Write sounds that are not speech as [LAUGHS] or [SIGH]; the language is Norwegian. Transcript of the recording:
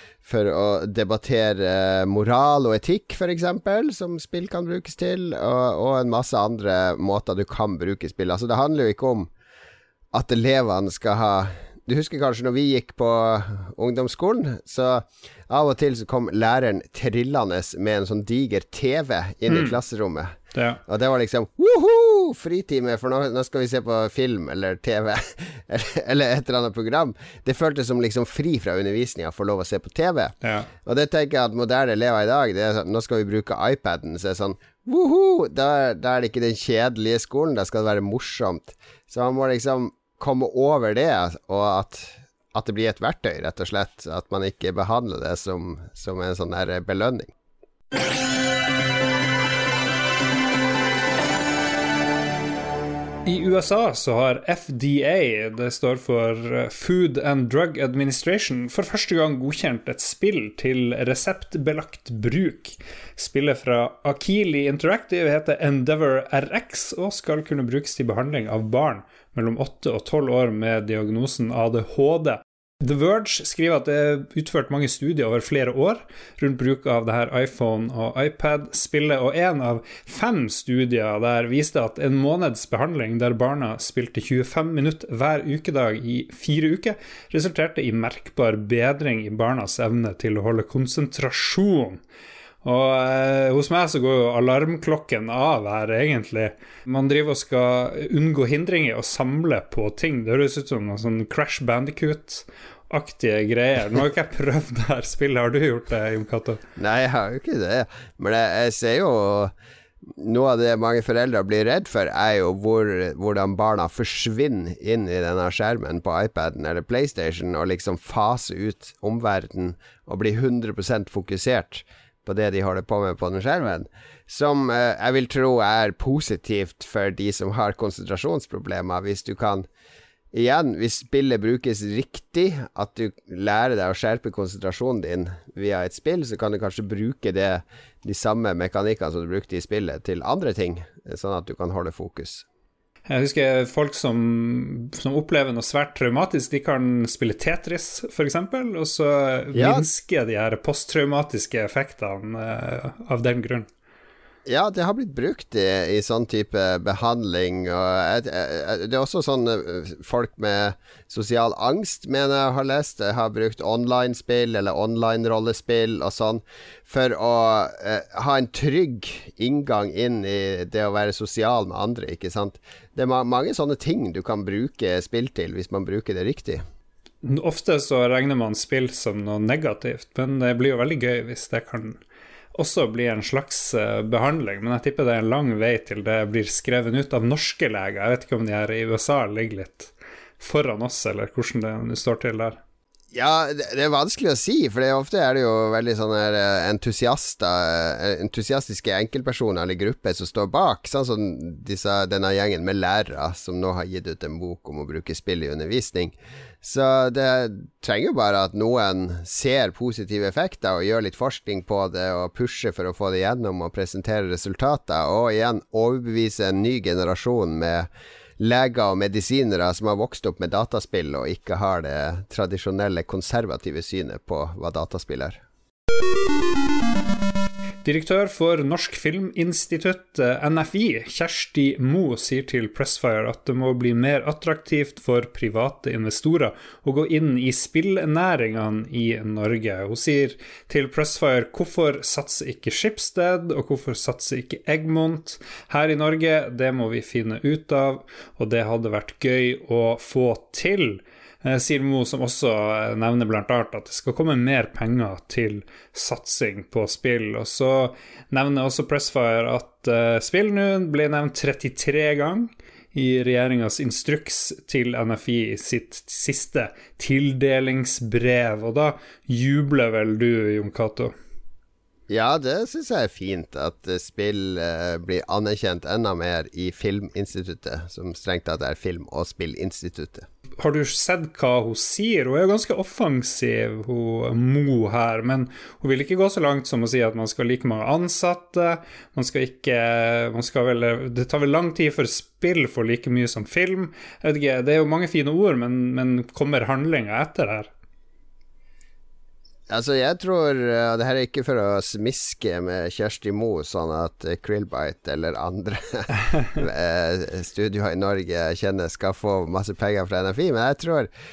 for å debattere moral og etikk, f.eks., som spill kan brukes til, og, og, en masse andre måter du kan bruke spill. Altså, det handler jo ikke om at elevene skal ha Du husker kanskje når vi gikk på ungdomsskolen, så av og til så kom læreren trillende med en sånn diger TV inn i mm. klasserommet. Ja. Og det var liksom Woho! Fritime, for nå, nå, skal vi se på film eller TV [LAUGHS] eller, et eller annet program. Det føltes som liksom fri fra undervisninga å få lov å se på TV. Ja. Og det tenker jeg at moderne elever i dag det er sånn, Nå skal vi bruke iPaden, så er det sånn Woho! Da, da er det ikke den kjedelige skolen, da skal det være morsomt. Så man må liksom komme over det, og at at det blir et verktøy, rett og slett. At man ikke behandler det som, som en sånn der belønning. I USA så har FDA, det står for Food and Drug Administration, for første gang godkjent et spill til reseptbelagt bruk. Spillet fra Akili Interactive heter Endeavor RX og skal kunne brukes til behandling av barn mellom 8 og 12 år med diagnosen ADHD. The Verge skriver at det er utført mange studier over flere år rundt bruk av det her iPhone- og iPad-spillet, og én av fem studier der viste at en måneds behandling der barna spilte 25 minutter hver ukedag i fire uker, resulterte i merkbar bedring i barnas evne til å holde konsentrasjon. Og eh, hos meg så går jo alarmklokken av her, egentlig. Man driver og skal unngå hindringer og samle på ting. Det høres ut som noe sånn Crash Bandicoot-aktige greier. Nå har ikke jeg prøvd det her spillet, har du gjort det, Jon Cato? Nei, jeg har jo ikke det. Men jeg, jeg ser jo noe av det mange foreldre blir redd for, er jo hvor, hvordan barna forsvinner inn i denne skjermen på iPaden eller PlayStation og liksom faser ut omverdenen og blir 100% fokusert på det de holder på med på den skjermen, som eh, jeg vil tro er positivt for de som har konsentrasjonsproblemer, hvis du kan Igjen, hvis spillet brukes riktig, at du lærer deg å skjerpe konsentrasjonen din via et spill, så kan du kanskje bruke det, de samme mekanikkene som du brukte i spillet, til andre ting, sånn at du kan holde fokus. Jeg husker folk som, som, opplever noe svært traumatisk, de kan spille Tetris f.eks., og så ja. minsker de her posttraumatiske effektene uh, av den grunn. Ja, det har blitt brukt i, i sånn type behandling. Og det er også sånn eh, folk med sosial angst, mener jeg har lest, har brukt online-spill eller online-rollespill og sånn for å eh, ha en trygg inngang inn i det å være sosial med andre, ikke sant. Det er ma mange sånne ting du kan bruke spill til, hvis man bruker det riktig. Ofte så regner man spill som noe negativt, men det blir jo veldig gøy hvis det kan også blir en slags eh, behandling. Men jeg tipper det er en lang vei til det blir skrevet ut av norske leger. Jeg vet ikke om de her i USA ligger litt foran oss, eller hvordan det står til der. Ja, det er vanskelig å si, for ofte er det jo veldig sånne eh, entusiaster, eh, entusiastiske enkeltpersoner eller grupper som står bak, sånn som disse, denne gjengen med lærere som nå har gitt ut en bok om å bruke spill i undervisning. Så det trenger jo bare at noen ser positive effekter og gjør litt forskning på det og pusher for å få det gjennom og presentere resultater, og igjen overbevise en ny generasjon med leger og medisinere som har vokst opp med dataspill og ikke har det tradisjonelle konservative synet på hva dataspill er. Direktør for Norsk Filminstitutt, NFI, Kjersti Mo, sier til Pressfire at det må bli mer attraktivt for private investorer å gå inn i spillnæringene i Norge. Hun sier til Pressfire hvorfor satser ikke Schibsted, og hvorfor satser ikke Egmont her i Norge? Det må vi finne ut av, og det hadde vært gøy å få til. Eh, Sier Mo, som også nevner nevner bl.a. at det skal komme mer penger til satsing på spill. Og så nevner også Pressfire at uh, spill nå ble nevnt 33 ganger i regjeringas instruks til NFI sitt siste tildelingsbrev. Og da jubler vel du, Jon Cato? Ja, det syns jeg er fint. At spill eh, blir anerkjent enda mer i Filminstituttet, som strengt tatt er Film- og spillinstituttet. Har du sett hva hun sier? Hun er jo ganske offensiv, hun Mo her. Men hun vil ikke gå så langt som å si at man skal like mange ansatte. Man skal ikke man skal vel, Det tar vel lang tid for spill for like mye som film. Jeg vet ikke, Det er jo mange fine ord, men, men kommer handlinga etter her? Altså, jeg tror uh, Det her er ikke for å smiske med Kjersti Mo sånn at uh, Krillbite eller andre uh, [LAUGHS] studioer i Norge kjenner skal få masse penger fra NFI, men jeg tror